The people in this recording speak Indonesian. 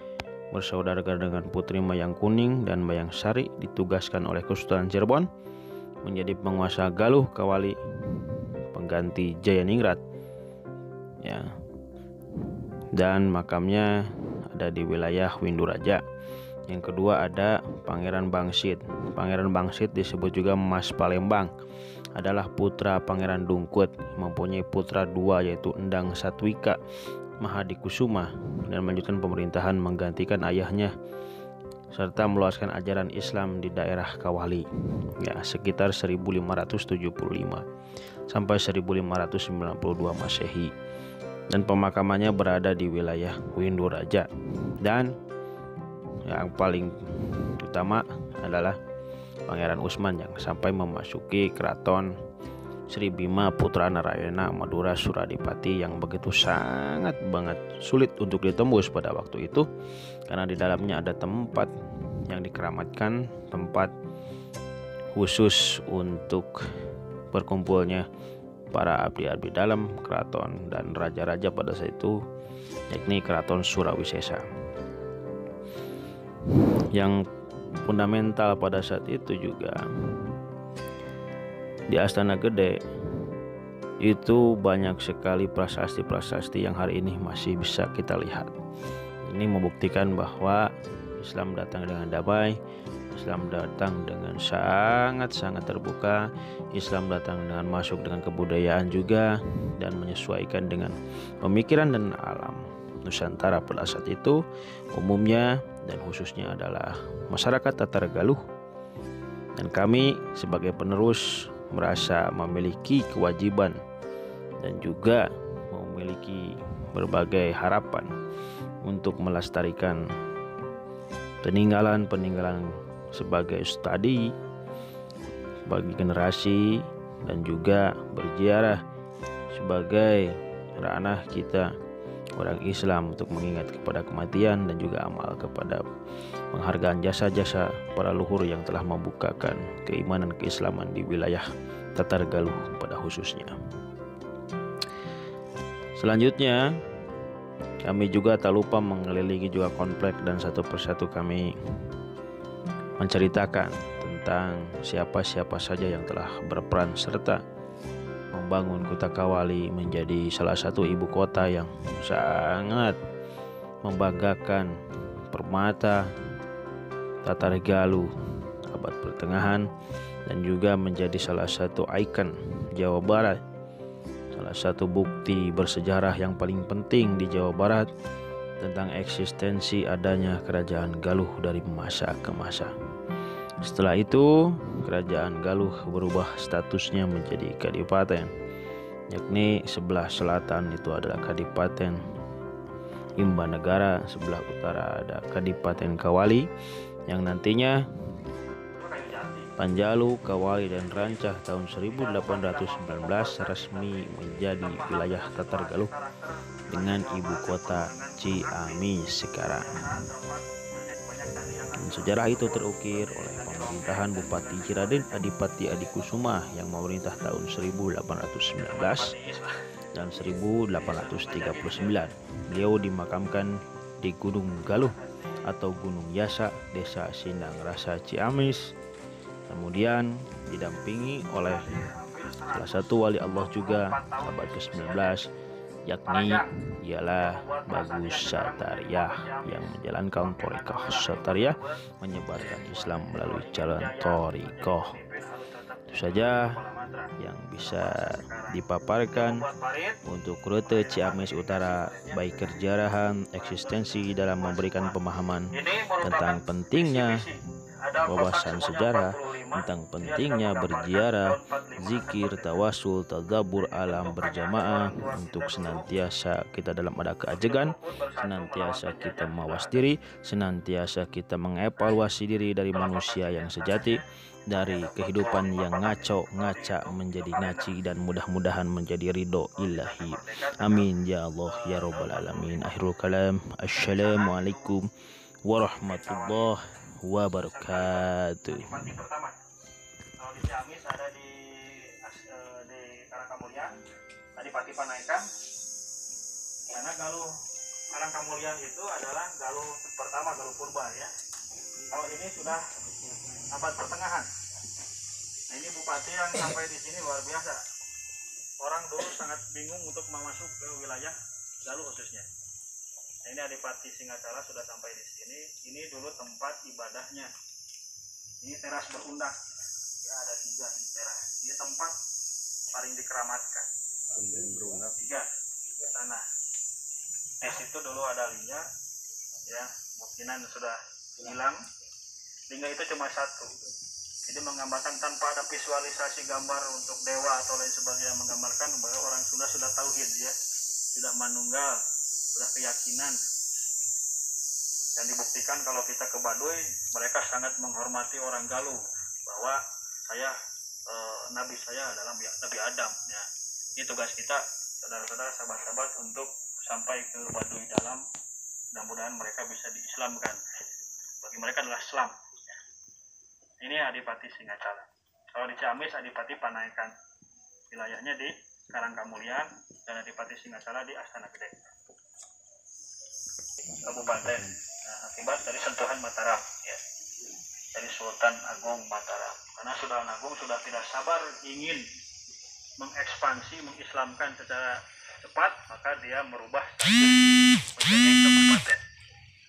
bersaudara dengan Putri Mayang Kuning dan Mayang Sari ditugaskan oleh Kesultanan Cirebon menjadi penguasa Galuh Kawali pengganti Jayaningrat. Ya. Dan makamnya ada di wilayah Winduraja yang kedua ada Pangeran Bangsit. Pangeran Bangsit disebut juga Mas Palembang adalah putra Pangeran Dungkut mempunyai putra dua yaitu Endang Satwika Mahadikusuma dan melanjutkan pemerintahan menggantikan ayahnya serta meluaskan ajaran Islam di daerah Kawali ya sekitar 1575 sampai 1592 Masehi. Dan pemakamannya berada di wilayah Winduraja dan yang paling utama adalah Pangeran Usman yang sampai memasuki keraton Sri Bima Putra Narayana Madura Suradipati yang begitu sangat banget sulit untuk ditembus pada waktu itu. Karena di dalamnya ada tempat yang dikeramatkan tempat khusus untuk berkumpulnya para abdi-abdi dalam keraton dan raja-raja pada saat itu yakni keraton Surawisesa. Yang fundamental pada saat itu juga di Astana Gede itu banyak sekali prasasti-prasasti yang hari ini masih bisa kita lihat. Ini membuktikan bahwa Islam datang dengan damai, Islam datang dengan sangat-sangat terbuka, Islam datang dengan masuk dengan kebudayaan juga dan menyesuaikan dengan pemikiran dan alam Nusantara pada saat itu umumnya dan khususnya adalah masyarakat Tatar Galuh dan kami sebagai penerus merasa memiliki kewajiban dan juga memiliki berbagai harapan untuk melestarikan peninggalan-peninggalan sebagai studi bagi generasi dan juga berziarah sebagai ranah kita orang Islam untuk mengingat kepada kematian dan juga amal kepada penghargaan jasa-jasa para luhur yang telah membukakan keimanan keislaman di wilayah Tatar Galuh pada khususnya. Selanjutnya, kami juga tak lupa mengelilingi juga komplek dan satu persatu kami menceritakan tentang siapa-siapa saja yang telah berperan serta membangun kota Kawali menjadi salah satu ibu kota yang sangat membanggakan permata Tatar Galuh abad pertengahan dan juga menjadi salah satu ikon Jawa Barat salah satu bukti bersejarah yang paling penting di Jawa Barat tentang eksistensi adanya kerajaan Galuh dari masa ke masa. Setelah itu, kerajaan Galuh berubah statusnya menjadi kadipaten, yakni sebelah selatan itu adalah kadipaten Imba Negara, sebelah utara ada kadipaten Kawali yang nantinya Panjalu, Kawali, dan Rancah tahun 1819 resmi menjadi wilayah Tatar Galuh dengan ibu kota Ciamis sekarang. Sejarah itu terukir oleh pemerintahan Bupati Ciraden Adipati Adikusuma yang memerintah tahun 1819 dan 1839. Beliau dimakamkan di Gunung Galuh atau Gunung Yasa, Desa Sindang Rasa Ciamis. Kemudian didampingi oleh salah satu wali Allah juga abad ke-19 yakni ialah Bagus Satariyah yang menjalankan Torikoh Satariyah menyebarkan Islam melalui jalan Torikoh. Itu saja yang bisa dipaparkan untuk rute Ciamis Utara. Baik kerjarahan eksistensi dalam memberikan pemahaman tentang pentingnya wawasan sejarah tentang pentingnya berziarah, zikir, tawasul, tadabur alam berjamaah untuk senantiasa kita dalam ada keajegan, senantiasa kita mawas diri, senantiasa kita mengevaluasi diri dari manusia yang sejati, dari kehidupan yang ngaco ngaca menjadi ngaci dan mudah-mudahan menjadi ridho ilahi. amin. Ya Allah ya rabbal alamin. Akhirul kalam. Assalamualaikum warahmatullahi wabarakatuh. karena galuh Kamulian itu adalah galuh pertama galuh purba ya kalau ini sudah abad pertengahan nah ini bupati yang sampai di sini luar biasa orang dulu sangat bingung untuk masuk ke wilayah Galuh khususnya nah ini Adipati Singasala sudah sampai di sini. Ini dulu tempat ibadahnya. Ini teras berundak. Ya ada tiga ini teras. Ini tempat paling dikeramatkan. Tiga. Ke sana. Di situ dulu ada linya ya. Mungkinan sudah hilang. Sehingga itu cuma satu. Jadi menggambarkan tanpa ada visualisasi gambar untuk dewa atau lain sebagainya menggambarkan bahwa orang Sunda sudah tauhid ya. Sudah manunggal sudah keyakinan. Dan dibuktikan kalau kita ke Baduy mereka sangat menghormati orang Galuh bahwa saya e, nabi saya adalah Nabi Adam ya. Ini tugas kita saudara-saudara sahabat-sahabat untuk sampai ke Baduy dalam. Mudah-mudahan mereka bisa diislamkan. Bagi mereka adalah Islam. Ini Adipati Singacala kalau di Ciamis Adipati Panaikan. Wilayahnya di Karangkamulian dan Adipati Singacala di Astana Gede Kabupaten nah, akibat dari sentuhan Mataram ya. Dari Sultan Agung Mataram. Karena Sultan Agung sudah tidak sabar ingin mengekspansi mengislamkan secara cepat maka dia merubah status menjadi kabupaten.